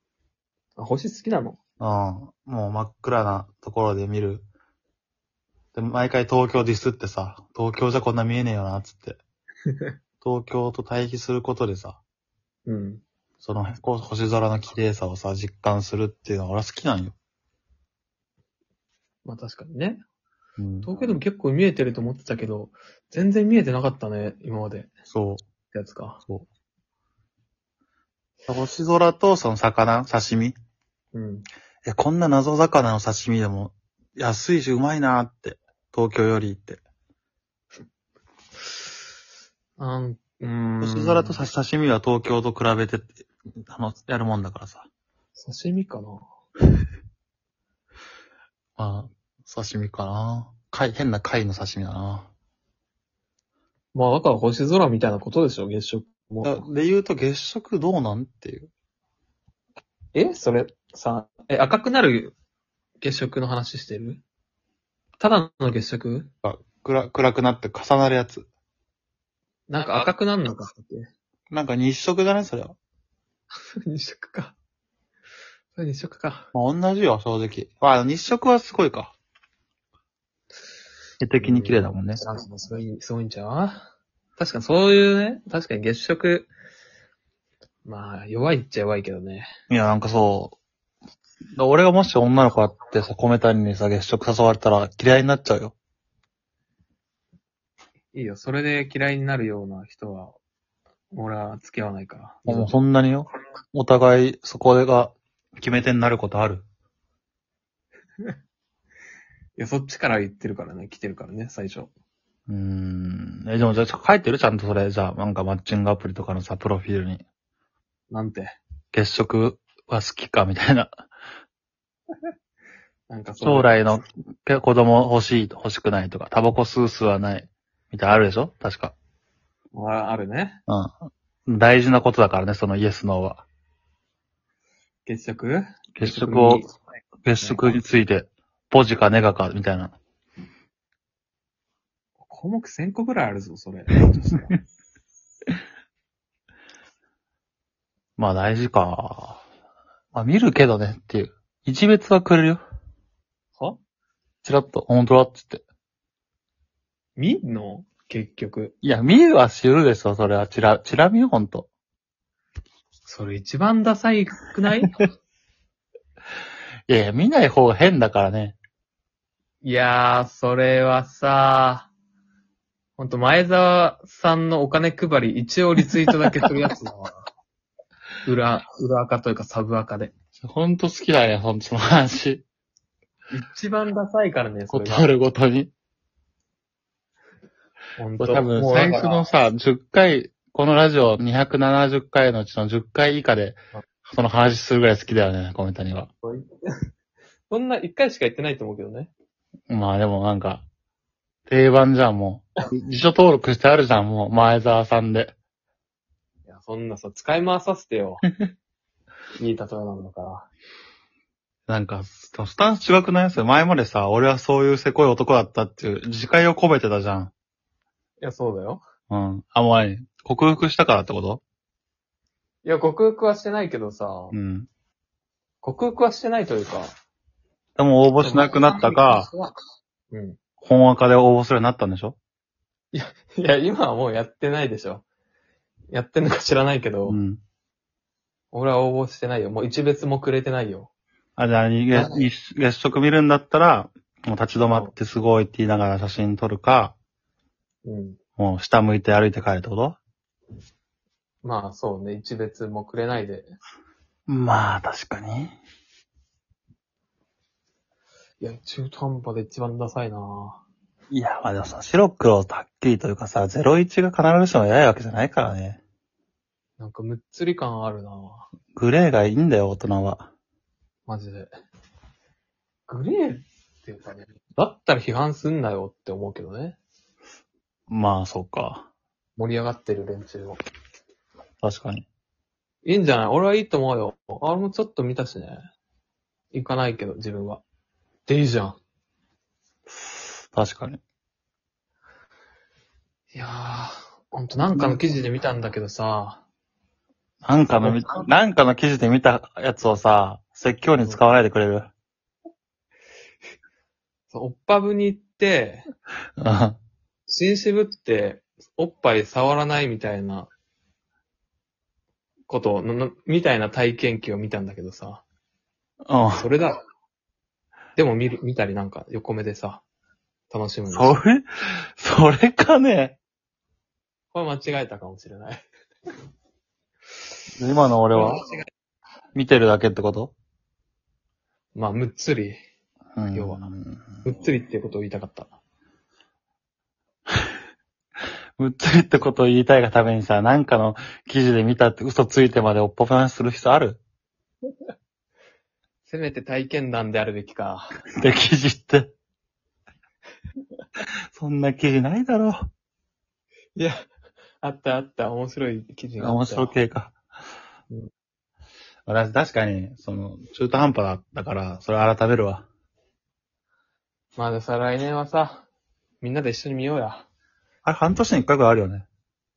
あ星好きなのうん。もう真っ暗なところで見る。で、毎回東京ディスってさ、東京じゃこんな見えねえよな、つっ て。東京と対比することでさ、うん。そのこう星空の綺麗さをさ、実感するっていうのは俺は好きなんよ。まあ確かにね。うん。東京でも結構見えてると思ってたけど、全然見えてなかったね、今まで。っそう。てやつか。星空とその魚、刺身。いうん。や、こんな謎魚の刺身でも安いしうまいなーって。東京よりって。あん、うん。星空と刺刺身は東京と比べて、あの、やるもんだからさ。刺身かなまあ、刺身かな。貝、変な貝の刺身だな。まあだから星空みたいなことでしょ、月食だも。で言うと月食どうなんっていう。えそれ、さ、え、赤くなる月食の話してるただの月食暗、暗くなって重なるやつ。なんか赤くなんなかったっ けなんか日食だね、それは。日食か。それ日食か。まあ、同じよ、正直。まあ、日食はすごいか。絵的に綺麗だもんね。なんかもうすごい、すごいんちゃう確かにそういうね、確かに月食、まあ、弱いっちゃ弱いけどね。いや、なんかそう。だ俺がもし女の子あってさ、米谷にさ、月食誘われたら嫌いになっちゃうよ。いいよ、それで嫌いになるような人は、俺は付き合わないから。もうそんなによ。お互いそこが決め手になることある。いや、そっちから言ってるからね、来てるからね、最初。うーん。え、でもじゃあ書いてるちゃんとそれ。じゃあ、なんかマッチングアプリとかのさ、プロフィールに。なんて。月食は好きかみたいな。なんかそう。将来の子供欲しい、欲しくないとか、タバコ吸う吸わない。みたいなのあるでしょ確か。はあるね。うん。大事なことだからね、そのイエスノーは。月食月食をに、月食について、ポジかネガか、みたいな。項目1000個ぐらいあるぞ、それ。 まあ大事か。まあ見るけどねっていう。一別はくれるよ。はチラッと、本当だっつって。見んの結局。いや、見るは知るでしょ、それは。チラ、チラ見よ、ほんと。それ一番ダサいくないいやいや、見ない方が変だからね。いやー、それはさ、ほんと前澤さんのお金配り一応リツイートだけするやつだ わ。裏、裏赤というかサブ赤で。ほんと好きだね、ほんとその 話。一番ダサいからね、そこれとがあ。るごとに。ほんことれ多分、もうだ最から初のさ、10回、このラジオ270回のうちの10回以下で、その話するぐらい好きだよね、コメントに は。そんな一回しか言ってないと思うけどね。まあでもなんか、定番じゃん、もう。辞書登録してあるじゃん、もう。前澤さんで。いや、そんなさ、使い回させ てよ。いい例えなんだから。なんか、ススタンス違くないそれ前までさ、俺はそういうせこい男だったっていう、自戒を込めてたじゃん。いや、そうだよ。うん。あ、もう何克服したからってこといや、克服はしてないけどさ、うん。克服はしてないというか。でも応募しなくなったか、。うん。本赤で応募するようになったんでしょ いや、今はもうやってないでしょ。やってんのか知らないけど、うん。俺は応募してないよ。もう一別もくれてないよ。あ、じゃあ、は月月月食見るんだったら、もう立ち止まってすごいって言いながら写真撮るか、うん。もう下向いて歩いて帰るってことまあ、そうね。一別もくれないで。まあ、確かに。いや、中途半端で一番ダサいなぁ。いや、まあでもさ、白黒とはっきりというかさ、01が必ずしも偉いわけじゃないからね。なんかむっつり感あるなぁ。グレーがいいんだよ、大人は。マジで。グレーっていうかね、だったら批判すんなよって思うけどね。まあ、そうか。盛り上がってる連中を。確かに。いいんじゃない俺はいいと思うよ。あれもちょっと見たしね。行かないけど、自分は。でいいじゃん。確かに。いやー、ほんとなんかの記事で見たんだけどさ、なんかのみ、なんかの記事で見たやつをさ、説教に使わないでくれる。そうおっぱぶに行って、 うん。紳士ぶって、おっぱい触らないみたいな、ことを、ののみたいな体験記を見たんだけどさ、うん。それだ。でも見る、見たりなんか横目でさ、楽しむんですそよれ、それかね。これ間違えたかもしれない。今の俺は間違え見てるだけってことまあ、むっつり、うん。要はむっつりっていうことを言いたかった。むっつりってことを言いたいがためにさ、なんかの記事で見たって嘘ついてまでおっぱぱなする人あるせめて体験談であるべきか。って記事って。 そんな記事ないだろいや、あったあった、面白い記事う。があ面った。白系かうん。私、確かに、その、中途半端だったから、それ改めるわ。まださ、来年はさ、みんなで一緒に見ようや。あれ、半年に一回ぐらいあるよね。